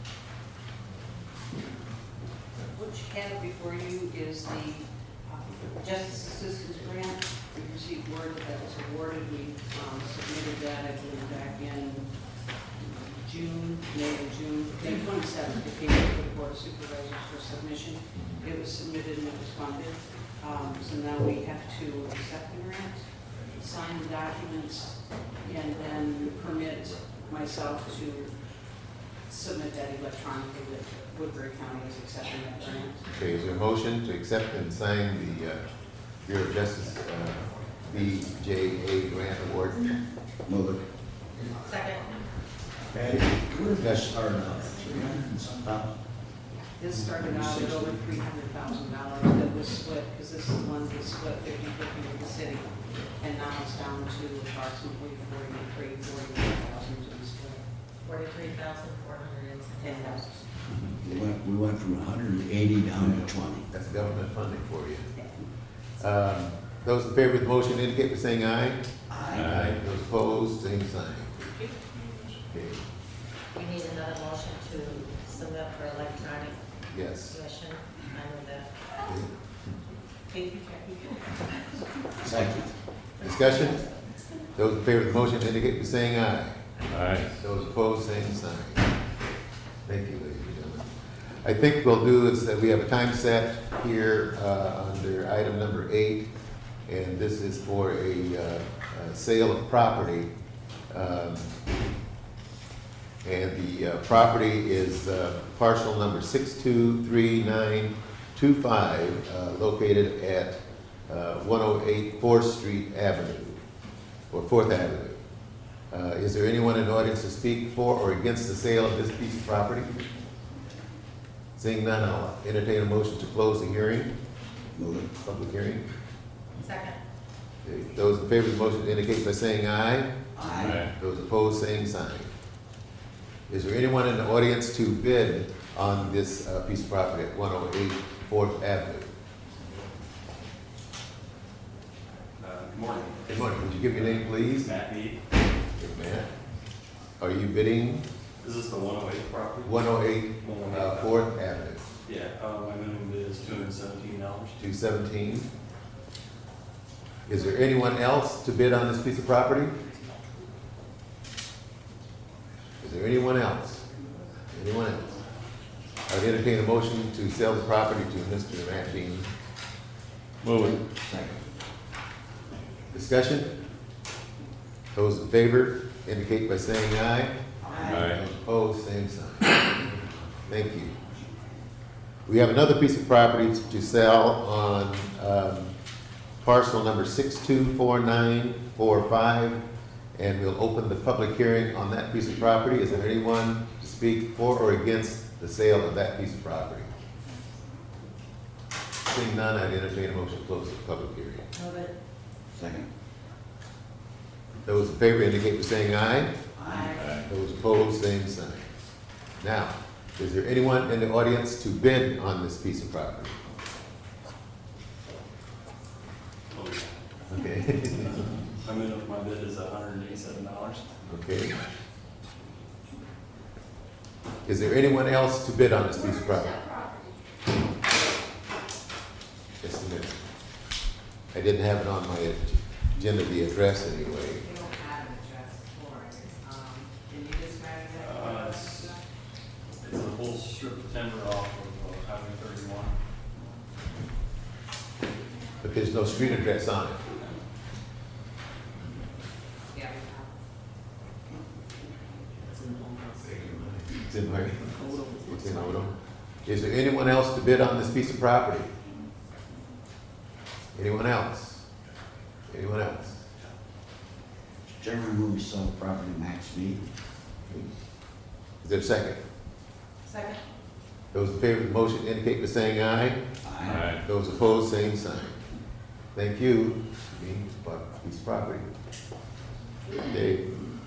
What you have before you is the um, Justice Assistance Grant. We received word that that was awarded. We um, submitted that, I believe, back in um, June, May or June, May 27th. It came to the Board of Supervisors for submission. It was submitted and it was funded. Um, So now we have to accept the grant, sign the documents, and then permit myself to submit that electronically that Woodbury County is accepting that grant. Okay, is there a motion to accept and sign the uh, Bureau of Justice uh, BJA grant award? Move it. Second. Patty, where did that start out? Three hundred and some thousand? This started out at over three hundred thousand dollars that was split, because this is one that split fifty fifty with the city. And now it's down to approximately forty-three, forty-four thousand to be split. Forty-three thousand, four hundred and ten And dollars. that's, We went, we went from hundred and eighty down to twenty. That's government funding for you. Um, Those in favor of the motion indicate by saying aye. Those opposed, same sign. Okay, We need another motion to submit for electronic yes. submission. I move that. Okay. thank you, Kathy. Second. Discussion? Those in favor of the motion indicate by saying aye. Aye. Those opposed, same sign. Thank you, ladies and gentlemen. I think we'll do is that we have a time set here uh, under item number eight, and this is for a uh, uh, sale of property. Um, And the uh, property is uh, parcel number 623925, uh, located at uh, 108 Fourth Street Avenue, or Fourth Avenue. Uh, Is there anyone in the audience to speak for or against the sale of this piece of property? Seeing none, I'll entertain a motion to close the hearing, Move it. public hearing. Second. Okay, Those in favor of the motion indicate by saying aye. Aye. Those opposed, same sign. Is there anyone in the audience to bid on this uh, piece of property at 108 Fourth Avenue? Uh, Good morning. Good morning, would you give your name, please? Matt Mead. Good man. Are you bidding Is this the 108 property? 108 uh, Fourth Avenue, Yeah, uh, my minimum is $217. 217? Is there anyone else to bid on this piece of property? Is there anyone else? Anyone else? I would entertain a motion to sell the property to Mr. Matt Dean. Move it. Second. Discussion? Those in favor indicate by saying aye. Aye. Those Opposed, same sign. Thank you. We have another piece of property to sell on um, parcel number 624945, and we'll open the public hearing on that piece of property. Is there anyone to speak for or against the sale of that piece of property? Seeing none, I'd entertain a motion to close the public hearing. Move it. Second. Those in favor indicate by saying aye. Aye. Those opposed, same sign. Now, is there anyone in the audience to bid on this piece of property? Oh, yeah. Okay, My minimum, my bid is $187. okay. Is there anyone else to bid on this piece of property? Just a minute. I didn't have it on my agenda, the address anyway. They don't have an address for it, um, can you describe Uh, It's it's a whole strip of timber off of uh, Highway 31. But there's no street address on it. Yeah. It's in my, it's in Odom. Is there anyone else to bid on this piece of property? Anyone else? Anyone else? Chairman, move to sell property max Mead. Is there a second? Second. Those in favor of the motion indicate by saying aye. Aye. Those opposed, same sign. Thank you, being bought piece of property. Okay.